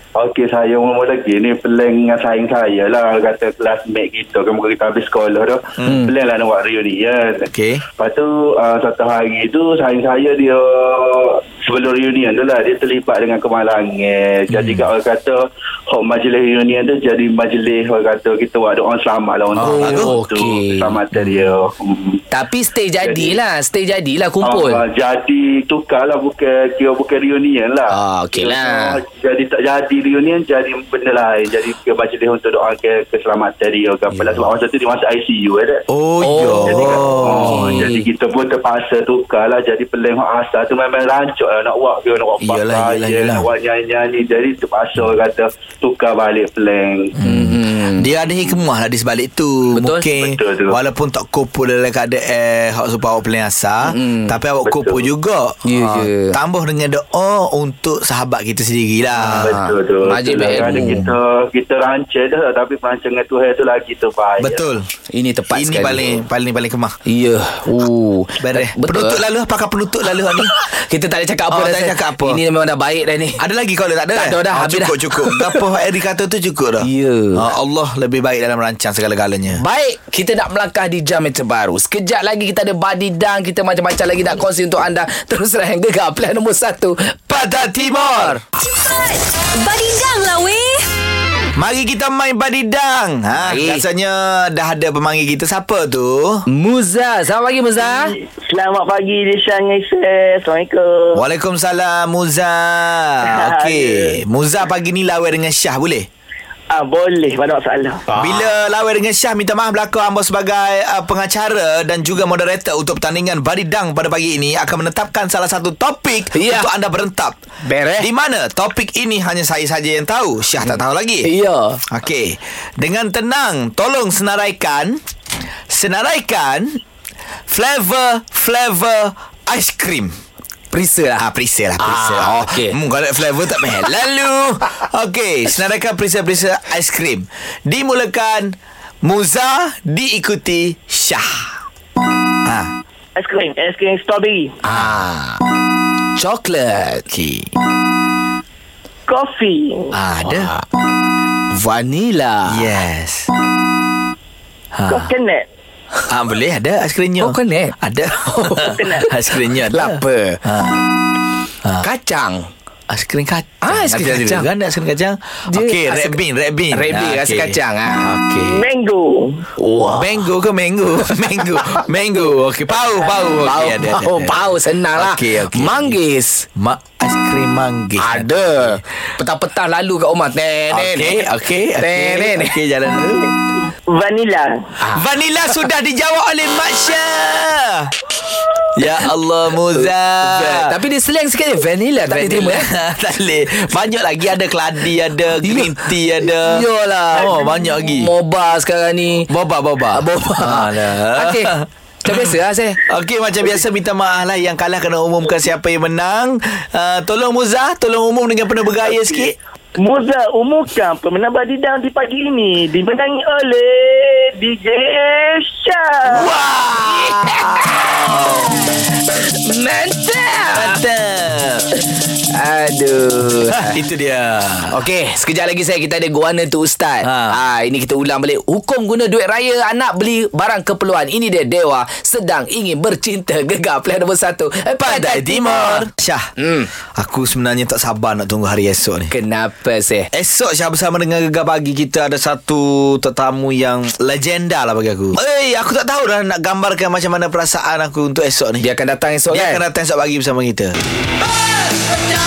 Okey, saya mula lagi ni plan dengan saing saya lah. Orang Kata classmate kita, kan muka kita habis sekolah tu. Hmm. Plan lah nak buat reunion. Okey. Lepas tu, uh, satu hari tu, saing saya dia sebelum reunion tu lah, dia terlibat dengan kemalangan. Jadi kat orang kata, hok majlis reunion tu jadi majlis orang kata kita buat doa selamat lah untuk Oh, orang tu. okey. Selamatan dia. Hmm. Tapi stay jadilah, stay jadilah kumpul. Ah, jadi tukarlah bukan kira bukan reunion lah. Ah, okey lah. Ah, Jadi tak jadi reunion jadi benda lain. Jadi ke majlis untuk doa ke keselamatan dia ke apa lah sebab masa tu dia masuk ICU eh. tak? Oh, Ya. Oh. yo. Jadi, kan, oh, okey. jadi kita pun terpaksa tukarlah jadi pelan hak asal tu memang rancuk lah nak buat ke nak buat Iyalah, pakai, iyalah, iyalah. nak buat nyanyi-nyanyi jadi terpaksa orang kata tukar balik pelan. Hmm. Dia ada hikmah lah di sebalik tu Betul. Mungkin Betul tu. Walaupun tak kumpul dalam keadaan Hak supaya awak plan asal Mm-mm. Tapi awak Betul. kumpul juga Hmm. Ya, Ah, ya. Tambah dengan doa Untuk sahabat kita sendirilah Betul tu. Majlis Itulah berilmu. kadang Kita kita rancang dah tapi rancang dengan Tuhan tu lagi terbaik. Betul Ini tepat Ini sekali. paling paling paling kemah Ya. Uh. Beres Betul. Penutup lalu Apakah penutup lalu ni Kita tak ada cakap apa Oh, dah. tak Sep. cakap apa. Ini memang dah baik dah ni. Ada lagi kalau tak ada Tak eh? ada dah, Ah, habis Cukup dah. cukup Apa Eri kata tu cukup dah Ya. Ah, Allah lebih baik dalam rancang segala-galanya Baik, kita nak melangkah di jam yang terbaru. Sekejap lagi kita ada badidang, kita macam-macam lagi nak kongsi untuk anda. Terus yang gegar plan nombor 1, Pantai Timur. Cepat! Badidang lah weh! Mari kita main badidang. Ha, Mari. rasanya dah ada pemanggil kita siapa tu? Muza Selamat pagi Muza Selamat pagi Lishan Nisa. Assalamualaikum. Waalaikumsalam Muza. Okey. Muza pagi ni lawan dengan Syah boleh? Ah boleh, tak ada masalah. Bila lawan dengan Syah minta maaf belakang hamba sebagai uh, pengacara dan juga moderator untuk pertandingan Badidang pada pagi ini akan menetapkan salah satu topik Ya. untuk anda berentap. Beres. Di mana topik ini hanya saya saja yang tahu. Syah tak tahu lagi. Ya Okey. Dengan tenang, tolong senaraikan senaraikan flavor flavor ice cream. Perisa lah ha, Perisa lah Ah, Perisa lah oh, okey. hmm, Kalau flavor tak payah Lalu Okey Senaraikan perisa-perisa Ais krim Dimulakan Muza Diikuti Syah Aiskrim, aiskrim strawberry. Ah. Coklat Okey Kopi. Ada Vanilla Yes Coconut. ah, Boleh ada ais krimnya Oh, kena. Ada Ais krimnya ada Ha, Lapa Ah. Kacang Ais krim kacang. Ah, ais krim kacang. Nanti ada juga Kan ais krim kacang. Dia Okey, rasa- red bean, red bean. Red bean, rasa Eh, okey. kacang, ah. Okey. Mango. Wow. Mango ke mango? mango. mango. Okey, pau, pau. Pau, Okey, ada, ada, pau, ada. pau Senang lah Okey, okey. Manggis Ma- ais krim manggis. Ada Petang-petang lalu kat rumah Nenek Okey, okey, okey. Nenek Okey, jalan dulu. Vanilla. Vanilla sudah dijawab oleh Mak Syah. Ya Allah Muzah Tapi dia slang sikit je Vanilla Tak boleh terima eh? tak boleh Banyak lagi ada keladi Ada green tea Ada Yolah Oh banyak lagi Moba sekarang ni Boba Ah, Boba Boba Alah. Okey Macam biasa lah saya Okey macam biasa minta maaf lah Yang kalah kena umumkan siapa yang menang uh, Tolong Muzah Tolong umum dengan penuh bergaya sikit Muza umumkan pemenang badidang di pagi ini dimenangi oleh DJ Syah. Mantap Mantap Aduh Hah, Itu dia Okey, sekejap lagi saya kita ada guana tu ustaz. Ha. Ha. ini kita ulang balik hukum guna duit raya anak beli barang keperluan. Ini dia dewa sedang ingin bercinta gegar pilihan nombor satu. Eh, Pantai Timur. Syah Hmm. Aku sebenarnya tak sabar nak tunggu hari esok ni Kenapa sih? Esok Syah bersama dengan Gegar Pagi Kita ada satu tetamu yang legenda lah bagi aku Eh aku tak tahu dah nak gambarkan macam mana perasaan aku untuk esok ni Dia akan datang esok Dia kan? akan datang esok pagi bersama kita